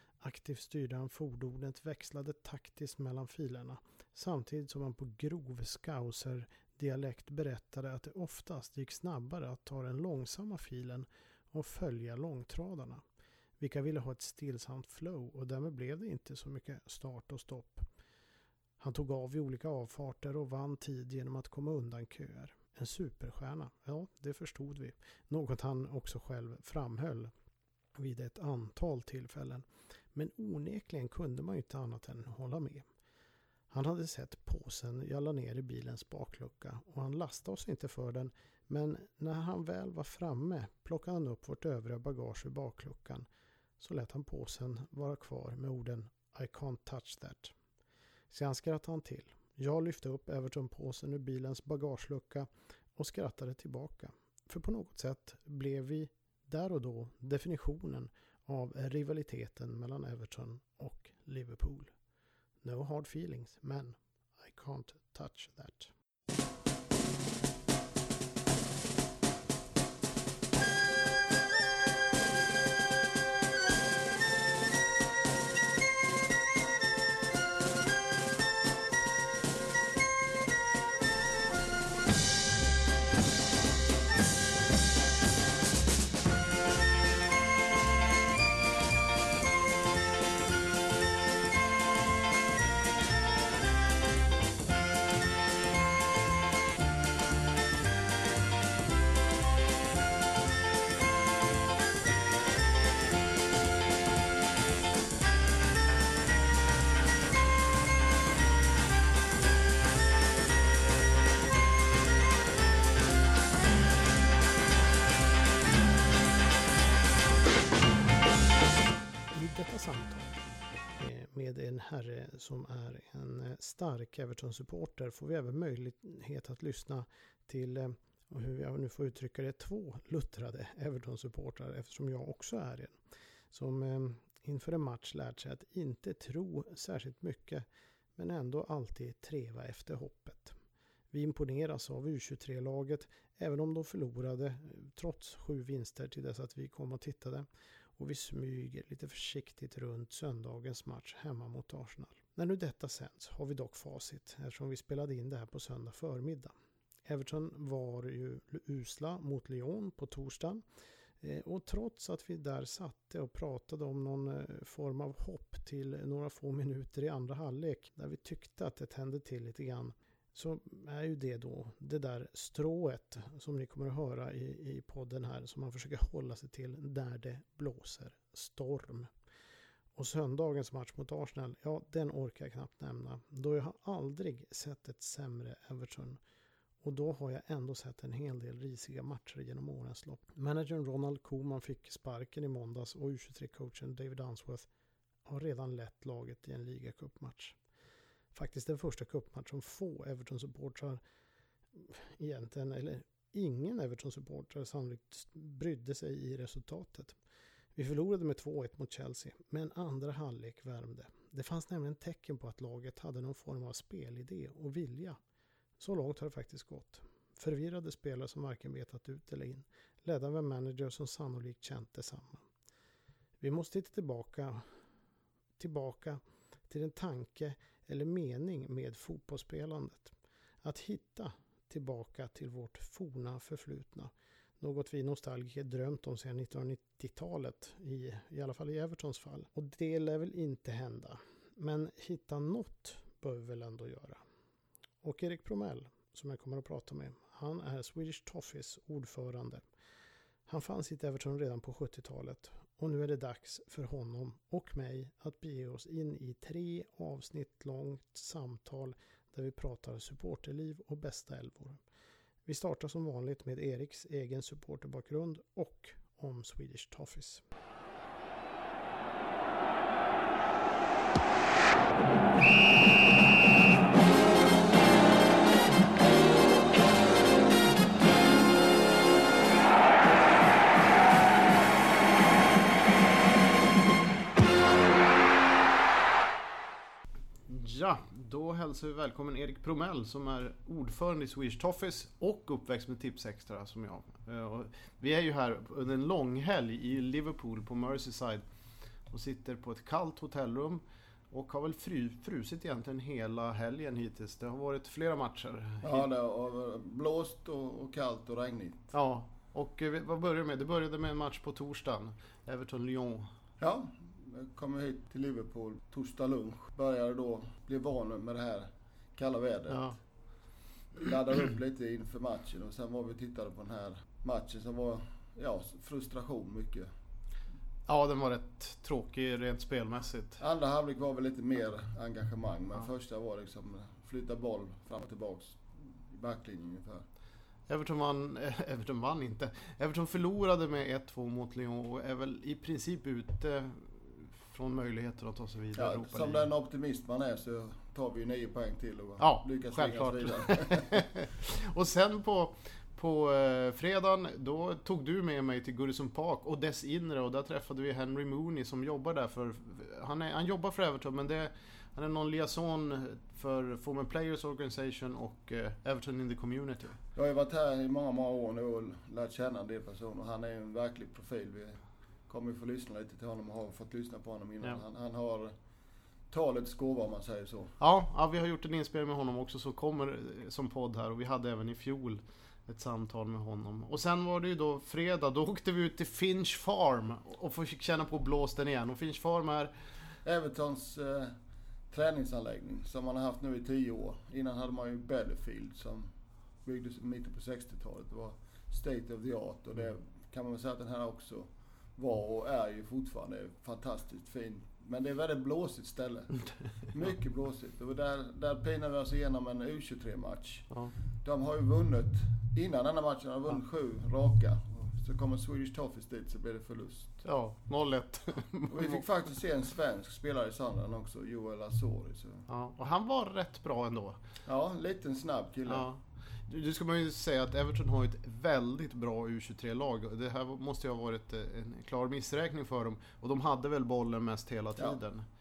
Aktivt styrde han fordonet, växlade taktiskt mellan filerna samtidigt som han på grov scouser dialekt berättade att det oftast gick snabbare att ta den långsamma filen och följa långtradarna. Vilka ville ha ett stillsamt flow och därmed blev det inte så mycket start och stopp. Han tog av i olika avfarter och vann tid genom att komma undan köer. En superstjärna, ja det förstod vi. Något han också själv framhöll vid ett antal tillfällen. Men onekligen kunde man ju inte annat än hålla med. Han hade sett påsen jag la ner i bilens baklucka och han lastade oss inte för den men när han väl var framme plockade han upp vårt övriga bagage ur bakluckan så lät han påsen vara kvar med orden I can't touch that. Sen skrattade han till. Jag lyfte upp Everton-påsen ur bilens bagagelucka och skrattade tillbaka. För på något sätt blev vi där och då definitionen av rivaliteten mellan Everton och Liverpool. No hard feelings, men I can't touch that. Stark Everton-supporter får vi även möjlighet att lyssna till, eh, och hur jag nu får uttrycka det, två luttrade Everton-supportrar eftersom jag också är en. Som eh, inför en match lärt sig att inte tro särskilt mycket men ändå alltid treva efter hoppet. Vi imponeras av U23-laget även om de förlorade trots sju vinster till dess att vi kom och tittade och vi smyger lite försiktigt runt söndagens match hemma mot Arsenal. När nu detta sänds har vi dock facit eftersom vi spelade in det här på söndag förmiddag. Everton var ju usla mot Lyon på torsdagen eh, och trots att vi där satte och pratade om någon eh, form av hopp till några få minuter i andra halvlek där vi tyckte att det tände till lite grann så är ju det då det där strået som ni kommer att höra i, i podden här som man försöker hålla sig till där det blåser storm. Och söndagens match mot Arsenal, ja den orkar jag knappt nämna. Då jag har aldrig sett ett sämre Everton. Och då har jag ändå sett en hel del risiga matcher genom årens lopp. Managern Ronald Koeman fick sparken i måndags och U23-coachen David Unsworth har redan lett laget i en ligacupmatch faktiskt den första cupmatch som få Everton-supportrar egentligen, eller ingen Everton-supportrar sannolikt brydde sig i resultatet. Vi förlorade med 2-1 mot Chelsea, men andra halvlek värmde. Det fanns nämligen tecken på att laget hade någon form av spelidé och vilja. Så långt har det faktiskt gått. Förvirrade spelare som varken vetat ut eller in, ledda av en manager som sannolikt känt detsamma. Vi måste hitta tillbaka, tillbaka till en tanke eller mening med fotbollsspelandet. Att hitta tillbaka till vårt forna förflutna. Något vi nostalgiker drömt om sedan 1990-talet, i, i alla fall i Evertons fall. Och det lär väl inte hända. Men hitta något bör vi väl ändå göra. Och Erik Promell, som jag kommer att prata med, han är Swedish Toffees ordförande. Han fanns i Everton redan på 70-talet och nu är det dags för honom och mig att bege oss in i tre avsnitt långt samtal där vi pratar supporterliv och bästa älvor. Vi startar som vanligt med Eriks egen supporterbakgrund och om Swedish Toffees. Då hälsar vi välkommen Erik Promell som är ordförande i Swedish Toffees och uppväxt med Tips Extra som jag. Eh, vi är ju här under en lång helg i Liverpool på Merseyside och sitter på ett kallt hotellrum och har väl frusit egentligen hela helgen hittills. Det har varit flera matcher. Ja, det har blåst och, och kallt och regnigt. Ja, och eh, vad började med? Det började med en match på torsdagen. Everton-Lyon. Ja, jag kom hit till Liverpool torsdag lunch. Började då bli van med det här kalla vädret. Ja. Laddade upp lite inför matchen och sen var vi och tittade på den här matchen som var, ja, frustration mycket. Ja, den var rätt tråkig rent spelmässigt. Andra halvlek var väl lite mer engagemang, men ja. första var liksom flytta boll fram och tillbaks i backlinjen ungefär. Everton vann, Everton vann inte. Everton förlorade med 1-2 mot Lyon och är väl i princip ute från möjligheter att ta sig vidare. Ja, som den optimist man är så tar vi ju nio poäng till och ja, lyckas självklart. vidare. och sen på, på eh, fredagen, då tog du med mig till Goodison Park och dess inre och där träffade vi Henry Mooney som jobbar där för... Han, är, han jobbar för Everton men det, han är någon liaison för Former Players Organization och eh, Everton in the Community. Jag har ju varit här i många, många år nu och lärt känna en del personer. Han är en verklig profil. Vi kommer ju få lyssna lite till honom och har fått lyssna på honom innan. Ja. Han, han har talets gåva om man säger så. Ja, ja, vi har gjort en inspelning med honom också som kommer eh, som podd här och vi hade även i fjol ett samtal med honom. Och sen var det ju då fredag, då åkte vi ut till Finch Farm och fick känna på blåsten igen. Och Finch Farm är... Evertons eh, träningsanläggning som man har haft nu i tio år. Innan hade man ju Bellefield som byggdes i mitten på 60-talet. Det var state of the art och det kan man väl säga att den här också var och är ju fortfarande fantastiskt fin. Men det är väldigt blåsigt ställe. Mycket blåsigt. Och där, där pinar vi oss igenom en U23-match. Ja. De har ju vunnit, innan denna matchen, har vunnit ja. sju raka. Så kommer Swedish Toffees dit så blir det förlust. Ja, 0-1. och vi fick faktiskt se en svensk spelare i Sandland också, Joel Asori. Så. Ja, och han var rätt bra ändå. Ja, en liten snabb kille. Ja. Nu ska man ju säga att Everton har ett väldigt bra U23-lag. Det här måste ju ha varit eh, en klar missräkning för dem. Och de hade väl bollen mest hela tiden.